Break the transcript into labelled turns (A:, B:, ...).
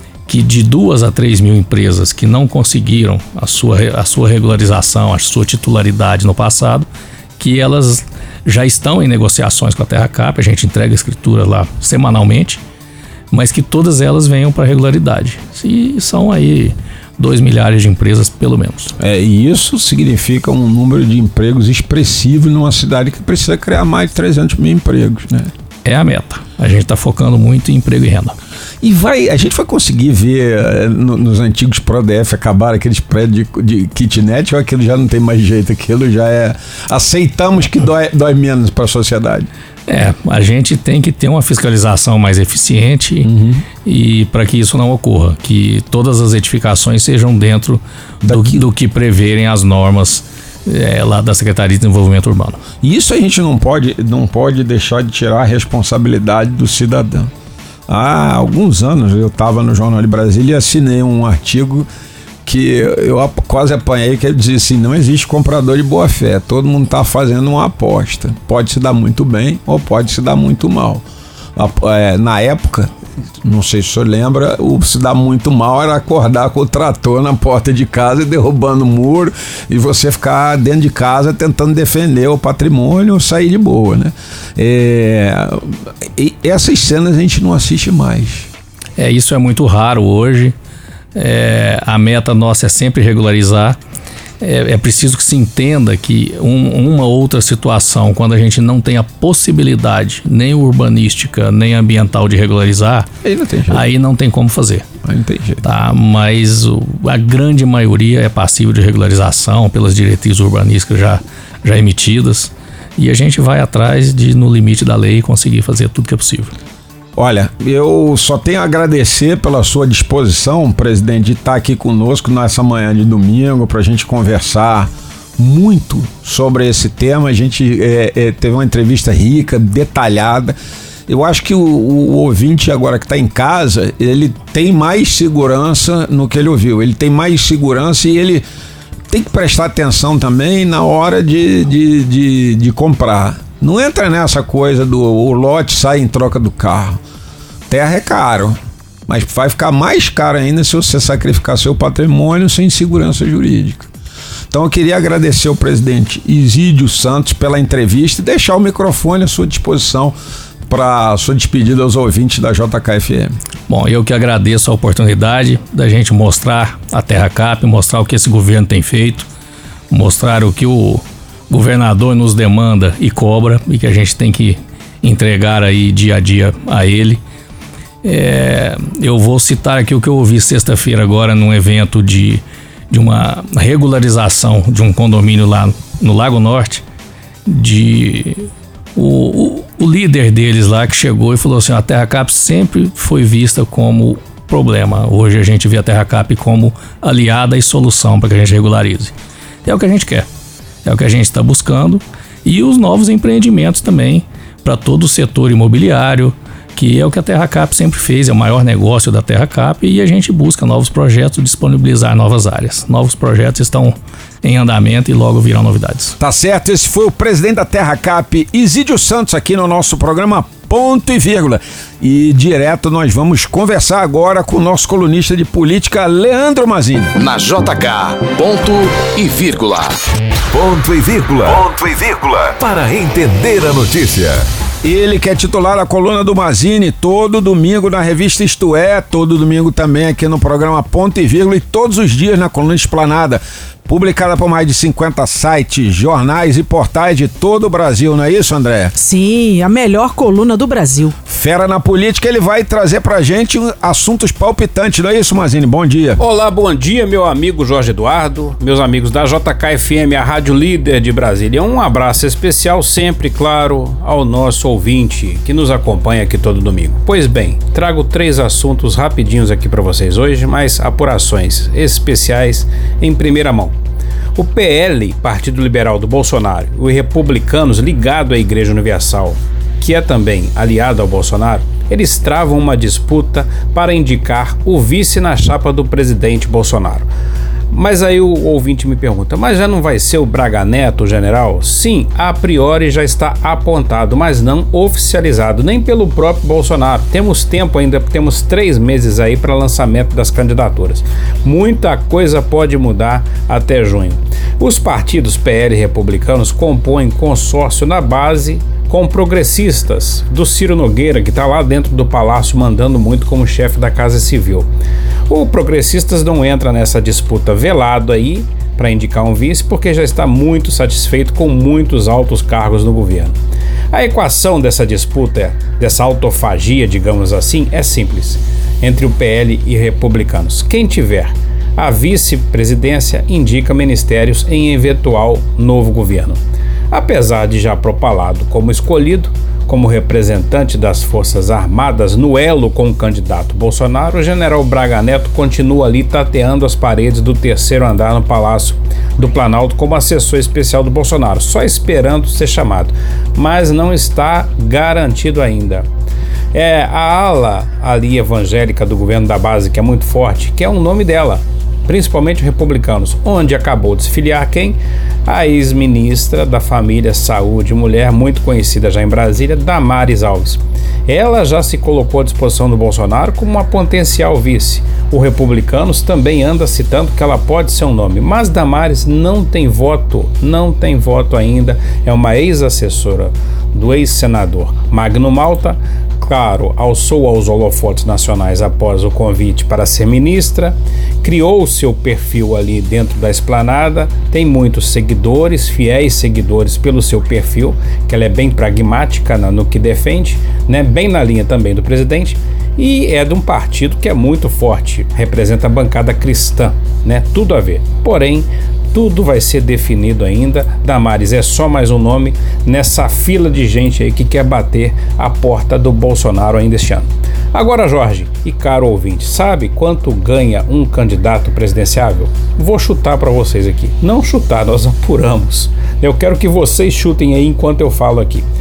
A: que de duas a três mil empresas que não conseguiram a sua, a sua regularização, a sua titularidade no passado, que elas já estão em negociações com a Terra Cap, a gente entrega escritura lá semanalmente, mas que todas elas venham para regularidade. E são aí 2 milhares de empresas, pelo menos.
B: É, e isso significa um número de empregos expressivo numa cidade que precisa criar mais de 300 mil empregos, né?
A: É a meta. A gente está focando muito em emprego e renda.
B: E vai, a gente vai conseguir ver eh, no- nos antigos ProDF acabar aqueles prédios de, de kitnet ou aquilo já não tem mais jeito, aquilo já é. Aceitamos que dói, dói menos para a sociedade.
A: É, a gente tem que ter uma fiscalização mais eficiente e para que isso não ocorra, que todas as edificações sejam dentro do, do que preverem as normas é, lá da Secretaria de Desenvolvimento Urbano.
B: E isso a gente não pode, não pode deixar de tirar a responsabilidade do cidadão. Há alguns anos eu estava no Jornal de Brasília e assinei um artigo que eu quase apanhei que ele dizia assim, não existe comprador de boa fé, todo mundo está fazendo uma aposta. Pode se dar muito bem ou pode se dar muito mal. É, na época, não sei se o senhor lembra, o se dar muito mal era acordar com o trator na porta de casa e derrubando o muro e você ficar dentro de casa tentando defender o patrimônio ou sair de boa, né? É, essas cenas a gente não assiste mais.
A: É, isso é muito raro hoje. É, a meta nossa é sempre regularizar. É, é preciso que se entenda que um- uma outra situação, quando a gente não tem a possibilidade nem urbanística nem ambiental de regularizar,
B: Aí não tem jeito.
A: aí não tem como fazer.
B: Aí não tem jeito.
A: Tá? Mas o- a grande maioria é passível de regularização pelas diretrizes urbanísticas já, já emitidas. E a gente vai atrás de, no limite da lei, conseguir fazer tudo que é possível.
B: Olha, eu só tenho a agradecer pela sua disposição, presidente, de estar aqui conosco nessa manhã de domingo para a gente conversar muito sobre esse tema. A gente é, é, teve uma entrevista rica, detalhada. Eu acho que o, o ouvinte agora que está em casa, ele tem mais segurança no que ele ouviu. Ele tem mais segurança e ele tem que prestar atenção também na hora de, de, de, de comprar. Não entra nessa coisa do o lote sai em troca do carro. Terra é caro, mas vai ficar mais caro ainda se você sacrificar seu patrimônio sem segurança jurídica. Então eu queria agradecer ao presidente Isídio Santos pela entrevista e deixar o microfone à sua disposição para sua despedida aos ouvintes da JKFM.
A: Bom, eu que agradeço a oportunidade da gente mostrar a Terra Cap, mostrar o que esse governo tem feito, mostrar o que o governador nos demanda e cobra e que a gente tem que entregar aí dia a dia a ele. É, eu vou citar aqui o que eu ouvi sexta-feira agora num evento de, de uma regularização de um condomínio lá no Lago Norte, de o, o, o líder deles lá que chegou e falou assim: a Terra Cap sempre foi vista como problema. Hoje a gente vê a Terra Cap como aliada e solução para que a gente regularize. É o que a gente quer, é o que a gente está buscando e os novos empreendimentos também para todo o setor imobiliário, que é o que a Terra Cap sempre fez, é o maior negócio da Terra Cap e a gente busca novos projetos, disponibilizar novas áreas. Novos projetos estão em andamento e logo virão novidades.
B: Tá certo, esse foi o presidente da Terra Cap, Isídio Santos, aqui no nosso programa Ponto e Vírgula. E direto nós vamos conversar agora com o nosso colunista de política, Leandro Mazini.
C: Na JK, ponto e vírgula.
D: Ponto e vírgula. Ponto e vírgula. Para entender a notícia.
B: Ele que é titular da coluna do Mazini todo domingo na revista Isto É, todo domingo também aqui no programa Ponto e Vírgula e todos os dias na coluna Esplanada. Publicada por mais de 50 sites, jornais e portais de todo o Brasil, não é isso, André?
E: Sim, a melhor coluna do Brasil.
B: Fera na política, ele vai trazer pra gente assuntos palpitantes, não é isso, Mazini? Bom dia.
F: Olá, bom dia, meu amigo Jorge Eduardo, meus amigos da JKFM, a rádio líder de Brasília. Um abraço especial sempre, claro, ao nosso ouvinte que nos acompanha aqui todo domingo. Pois bem, trago três assuntos rapidinhos aqui para vocês hoje, mas apurações especiais em primeira mão. O PL, Partido Liberal do Bolsonaro, e os republicanos ligado à Igreja Universal, que é também aliado ao Bolsonaro, eles travam uma disputa para indicar o vice na chapa do presidente Bolsonaro. Mas aí o ouvinte me pergunta: mas já não vai ser o Braga Neto, general? Sim, a priori já está apontado, mas não oficializado, nem pelo próprio Bolsonaro. Temos tempo ainda, temos três meses aí para lançamento das candidaturas. Muita coisa pode mudar até junho. Os partidos PL republicanos compõem consórcio na base com progressistas do Ciro Nogueira, que está lá dentro do palácio mandando muito como chefe da Casa Civil. O Progressistas não entra nessa disputa velado aí para indicar um vice porque já está muito satisfeito com muitos altos cargos no governo. A equação dessa disputa, dessa autofagia, digamos assim, é simples entre o PL e republicanos. Quem tiver a vice-presidência indica ministérios em eventual novo governo. Apesar de já propalado como escolhido, como representante das Forças Armadas no elo com o candidato Bolsonaro, o general Braga Neto continua ali tateando as paredes do terceiro andar no Palácio do Planalto como assessor especial do Bolsonaro, só esperando ser chamado, mas não está garantido ainda. É a ala ali evangélica do governo da base, que é muito forte, que é o nome dela, principalmente republicanos, onde acabou de se filiar quem? A ex-ministra da Família, Saúde e Mulher, muito conhecida já em Brasília, Damares Alves. Ela já se colocou à disposição do Bolsonaro como uma potencial vice. O Republicanos também anda citando que ela pode ser um nome, mas Damares não tem voto, não tem voto ainda. É uma ex-assessora do ex-senador Magno Malta, claro, alçou aos holofotes nacionais após o convite para ser ministra, criou seu perfil ali dentro da esplanada, tem muitos seguidores, fiéis seguidores pelo seu perfil, que ela é bem pragmática no que defende, né, bem na linha também do presidente, e é de um partido que é muito forte, representa a bancada cristã, né, tudo a ver. Porém, tudo vai ser definido ainda. Damares é só mais um nome nessa fila de gente aí que quer bater a porta do Bolsonaro ainda este ano. Agora, Jorge e caro ouvinte, sabe quanto ganha um candidato presidenciável? Vou chutar para vocês aqui. Não chutar, nós apuramos. Eu quero que vocês chutem aí enquanto eu falo aqui.